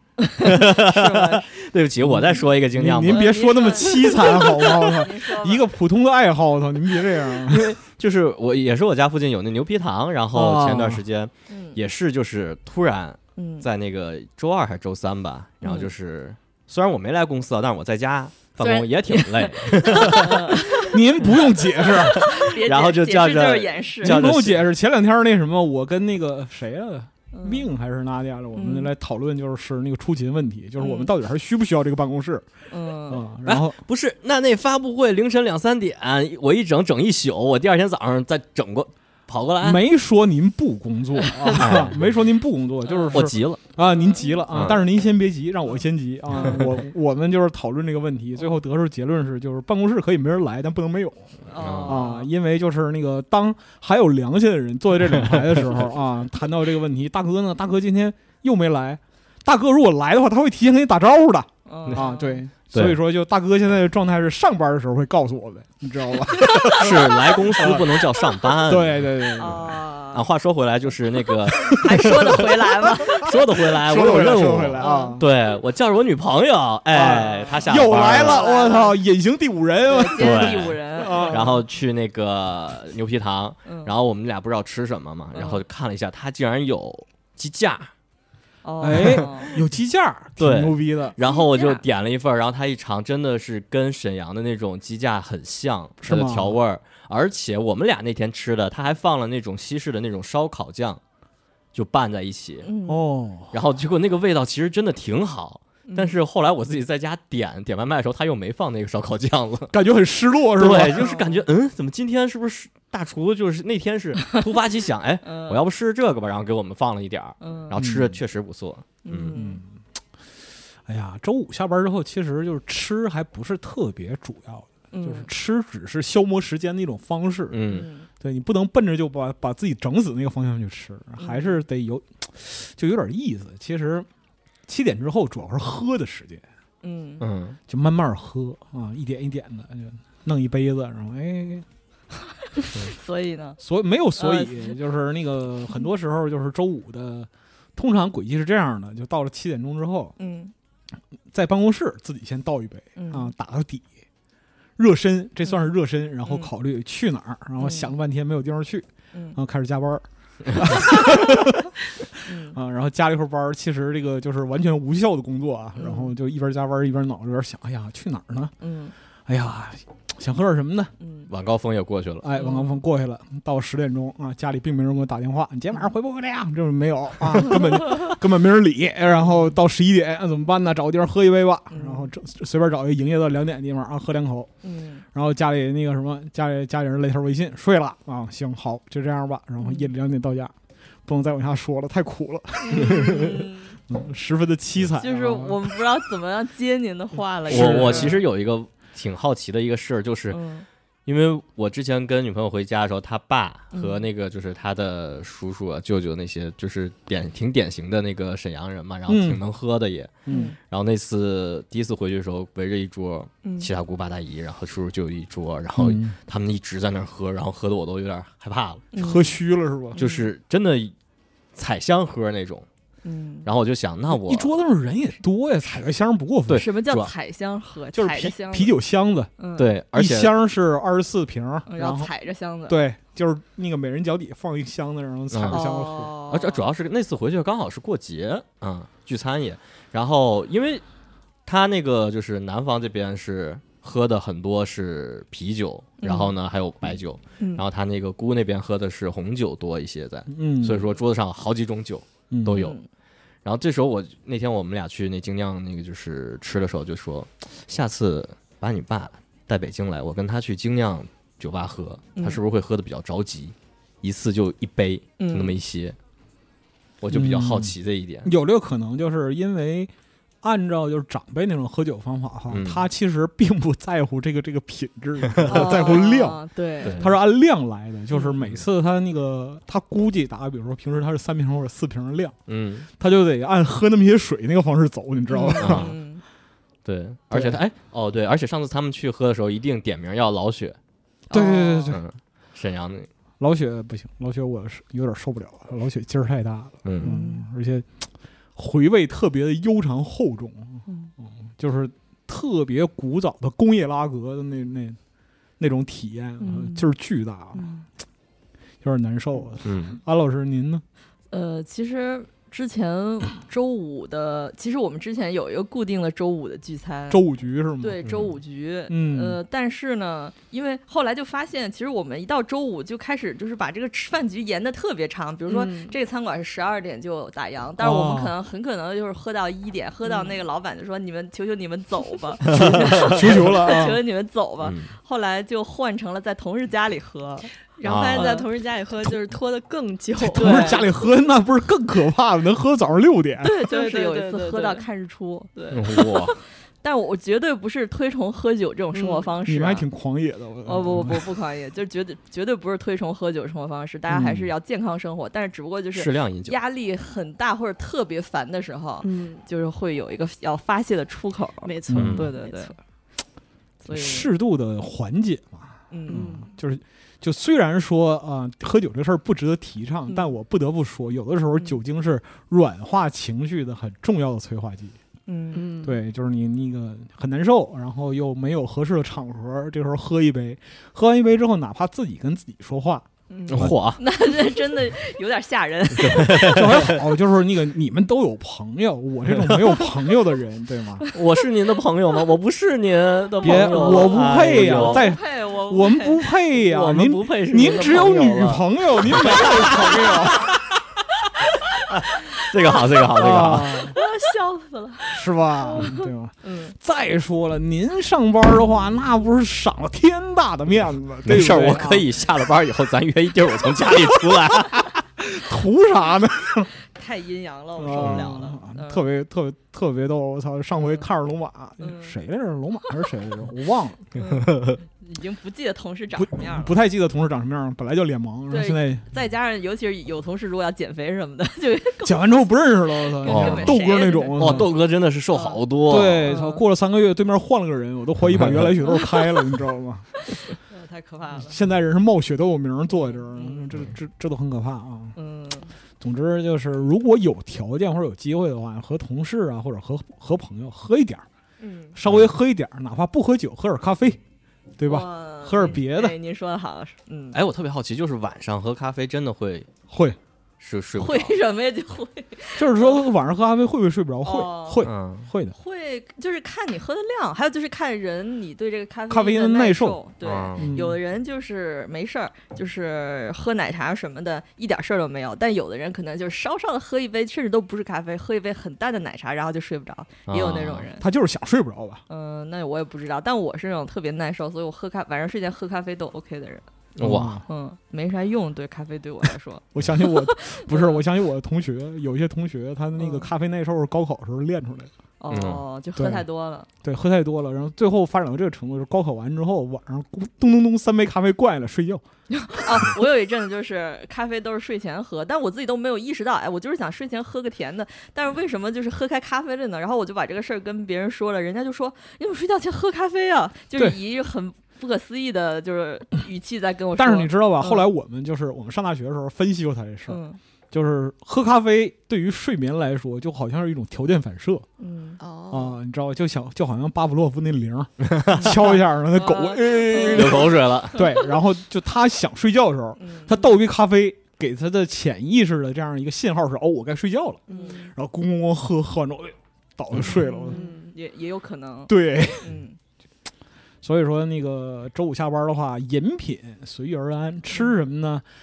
对不起，我再说一个精酿吧您，您别说那么凄惨好吗？我操，您说吧一个普通的爱好，我操，您别这样啊。因为就是我也是我家附近有那牛皮糖，然后前段时间嗯也是就是突然嗯在那个周二还是周三吧，然后就是虽然我没来公司啊，但是我在家办公也挺累，您不用解释，然后就叫着掩饰，叫您不用解释。前两天那什么，我跟那个谁啊，嗯命还是哪家了，我们嗯来讨论就是那个出勤问题，就是我们嗯到底还需不需要这个办公室嗯啊？然后不是，那那发布会凌晨两三点，我一整整一宿，我第二天早上再整过跑过来，没说您不工作啊，没说您不工作，就是我急了，啊，您急了啊嗯，但是您先别急，让我先急啊。我我们就是讨论这个问题，最后得出结论是，就是办公室可以没人来，但不能没有哦啊，因为就是那个当还有良心的人坐在这两排的时候啊，谈到这个问题，大哥呢，大哥今天又没来。大哥如果来的话，他会提前跟你打招呼的嗯啊。对所以说就大哥现在的状态是上班的时候会告诉我们，你知道吧？是来公司不能叫上班。对对对对，啊，啊，话说回来，就是那个 还说得回来吗？说得回来，我有任务。说回来啊，对我叫着我女朋友，哎，她下班。又来了，我操，隐形第五人隐形第五人，啊然后去那个牛皮糖，嗯。然后我们俩不知道吃什么嘛，嗯。然后看了一下，他竟然有鸡架，哦哎有鸡架，挺对牛逼的。然后我就点了一份，然后他一尝真的是跟沈阳的那种鸡架很像，它的是调味儿，而且我们俩那天吃的，他还放了那种西式的那种烧烤酱，就拌在一起，嗯，哦，然后结果那个味道其实真的挺好。嗯。但是后来我自己在家点点外卖的时候，他又没放那个烧烤酱了。感觉很失落是吧？对，就是感觉嗯，怎么今天是不是大厨就是那天是 突发奇想，哎，嗯。我要不试试这个吧，然后给我们放了一点儿，嗯，然后吃着确实不错。嗯。哎呀，周五下班之后，其实就是吃还不是特别主要的，嗯就是吃只是消磨时间的一种方式。嗯。嗯。对你不能奔着就把把自己整死那个方向去吃，还是得有就有点意思。其实七点之后主要是喝的时间，嗯。嗯。就慢慢喝啊，一点一点的就弄一杯子，然后哎，所以呢，所没有所呃以，就是那个很多时候就是周五的，通常轨迹是这样的，就到了七点钟之后，嗯。在办公室自己先倒一杯嗯。啊，打个底，热身，这算是热身，然后嗯。考虑去哪儿，然后想了半天没有地方去，嗯。然后开始加班儿。嗯 啊，然后加了一会儿班儿，其实这个就是完全无效的工作啊，嗯然后就一边加班儿一边脑子里边想，哎呀，去哪儿呢？嗯。哎呀，想喝点什么呢？嗯晚高峰也过去了。哎，晚高峰过去了，到十点钟啊，家里并没有人给我打电话，你今天晚上回不回来呀？这种没有啊，根本根本没人理。然后到十一点、啊怎么办呢？找个地方喝一杯吧，嗯然后这随便找一个营业到两点的地方啊，喝两口。嗯然后家里那个什么，家里家里人来条微信，睡了啊，行好，就这样吧。然后夜里两点到家，不能再往下说了，太苦了，嗯，嗯，十分的凄惨啊、就是我们不知道怎么样接您的话了。我我其实有一个挺好奇的一个事儿，就是嗯因为我之前跟女朋友回家的时候，她爸和嗯那个就是他的叔叔啊、舅舅那些，就是典挺典型的那个沈阳人嘛，然后嗯挺能喝的也。嗯然后那次第一次回去的时候，围着一桌嗯七大姑八大姨，然后叔叔舅舅一桌，然后嗯他们一直在那儿喝，然后喝的我都有点害怕了，嗯喝虚了是吧？就是真的采香喝那种。嗯，然后我就想，那我一桌子上人也多呀，采个箱不过分。对什么叫主要采香喝？就是啤啤酒箱子，嗯，对，而一且箱是二十四瓶，嗯，然后踩着箱子，对，就是那个每人脚底放一箱子，然后踩着箱子喝。哦，而且主要是那次回去刚好是过节，嗯，聚餐也，然后因为他那个就是南方这边是喝的很多是啤酒，然后呢还有白酒，嗯，然后他那个姑那边喝的是红酒多一些在，嗯，所以说桌子上好几种酒嗯都有。嗯然后这时候我那天我们俩去那精酿那个就是吃的时候就说，下次把你爸带北京来，我跟他去精酿酒吧喝，他嗯是不是会喝的比较着急，一次就一杯，就那么一些。我就比较好奇这一点。有这个可能，就是因为按照就是长辈那种喝酒方法哈，嗯。他其实并不在乎这个这个品质，哦在乎量。对。对他是按量来的，就是嗯每次他那个他估计打个比如说平时他是三瓶或者四瓶的量，嗯，他就得按喝那么些水那个方式走，你知道吧？啊嗯。对，而且他哎哦对，而且上次他们去喝的时候，一定点名要老雪，对对对对，嗯，沈阳的，老雪不行，老雪我是有点受不了了，老雪劲儿太大了，嗯。嗯，而且回味特别的悠长厚重，嗯就是特别古早的工业拉格的那那那种体验，劲儿巨大，嗯有点难受啊。嗯安老师您呢？呃，其实之前周五的，其实我们之前有一个固定的周五的聚餐，周五局是吗？对周嗯五局，嗯。呃，但是呢，因为后来就发现，其实我们一到周五就开始就是把这个吃饭局延的特别长，比如说嗯。这个餐馆是十二点就打烊，但是我们哦可能很可能就是喝到一点，喝到那个老板就说你们求求你们走吧，求求了啊。求！求你们走吧。嗯。后来就换成了在同事家里喝，然后发现啊在同事家里喝就是拖得更久，同事家里喝那不是更可怕了，能喝早上六点。对，就是有一次喝到看日出，对。哇，但我绝对不是推崇喝酒这种生活嗯方式、啊你们还挺狂野的，我哦不不不不狂野，就是绝对绝对不是推崇喝酒生活方式，大家还是嗯要健康生活。但是只不过就是适量饮酒。压力很大或者特别烦的时候，嗯，就是会有一个要发泄的出口。没错，嗯对对对，所以适度的缓解嘛。嗯嗯就是就虽然说啊、喝酒这事儿不值得提倡，嗯。但我不得不说，有的时候嗯。酒精是软化情绪的很重要的催化剂。嗯。嗯，对，就是你那个很难受，然后又没有合适的场合，这时候喝一杯，喝完一杯之后，哪怕自己跟自己说话，嗯，嚯，那这真的有点吓人。这还好，就是那个你们都有朋友，我这种没有朋友的人，对吗？我是您的朋友吗？我不是您的朋别友，我不配呀哎呦在不配我我们不配呀、我们您不配是您的只有女朋友，您没有朋友，这个好，这个好，这个好。啊，笑死了。是吧？对吧？嗯，再说了，您上班的话，那不是赏了天大的面子，对没事儿，我可以下了班以后，咱约一地儿，我从家里出来。图啥呢？太阴阳了，我受不了了特别特别特别逗！我操，上回看着龙马，嗯谁来着？龙马还是谁来着？我忘了，嗯已经不记得同事长什么样了。不太记得同事长什么样了。本来就脸盲，然后现在再加上，尤其是有同事如果要减肥什么的，就讲完之后不认识了。我操，哦豆哥那种，哇，豆哥真的是瘦好多。对，嗯操，过了三个月，对面换了个人，我都怀疑把 原来血豆开了，你知道吗？呃 太可怕了。现在人是冒血豆名坐在这儿，嗯这这这都很可怕啊。嗯总之就是，如果有条件或者有机会的话，和同事啊或者和和朋友喝一点儿，嗯，稍微喝一点儿，哪怕不喝酒，喝点咖啡，对吧？喝点别的。哎，您说的好，嗯，哎，我特别好奇，就是晚上喝咖啡真的会会，是睡会？什么呀？就会 就是说晚上喝咖啡会不会睡不着？哦会会嗯，会的。会，就是看你喝的量，还有就是看人你对这个咖啡咖啡因的耐的耐受对。有的人就是没事儿，就是喝奶茶什么的，一点事儿都没有。但有的人可能就是稍稍的喝一杯，甚至都不是咖啡，喝一杯很淡的奶茶，然后就睡不着，也有那种人。他就是想睡不着吧？嗯、那我也不知道，但我是那种特别耐受，所以我喝咖晚上睡前喝咖啡都 OK 的人。哇，嗯，没啥用，对咖啡对我来说。我相信我，不是我相信我的同学，有一些同学他的那个嗯咖啡耐受是高考时候练出来的。哦，就喝太多了。对，喝太多了，然后最后发展到这个程度，就是高考完之后，晚上咚咚咚三杯咖啡灌了睡觉。啊，我有一阵子就是咖啡都是睡前喝，但我自己都没有意识到，哎，我就是想睡前喝个甜的，但是为什么就是喝开咖啡了呢？然后我就把这个事儿跟别人说了，人家就说你怎么睡觉前喝咖啡啊？就是对以一个很不可思议的，就是语气在跟我说。但是你知道吧？嗯后来我们就是我们上大学的时候分析过他这事儿，嗯就是喝咖啡对于睡眠来说，就好像是一种条件反射嗯，哦，啊，你知道吧？就想就好像巴甫洛夫那铃儿 敲一下，让那狗啊哎流口水了。对，然后就他想睡觉的时候，嗯他倒一杯咖啡，给他的潜意识的这样一个信号是：哦，我该睡觉了。嗯然后咣咣咣喝喝完之后，哎倒就睡了。嗯，也也有可能。对，嗯 所以说那个周五下班的话，饮品随遇而安，吃什么呢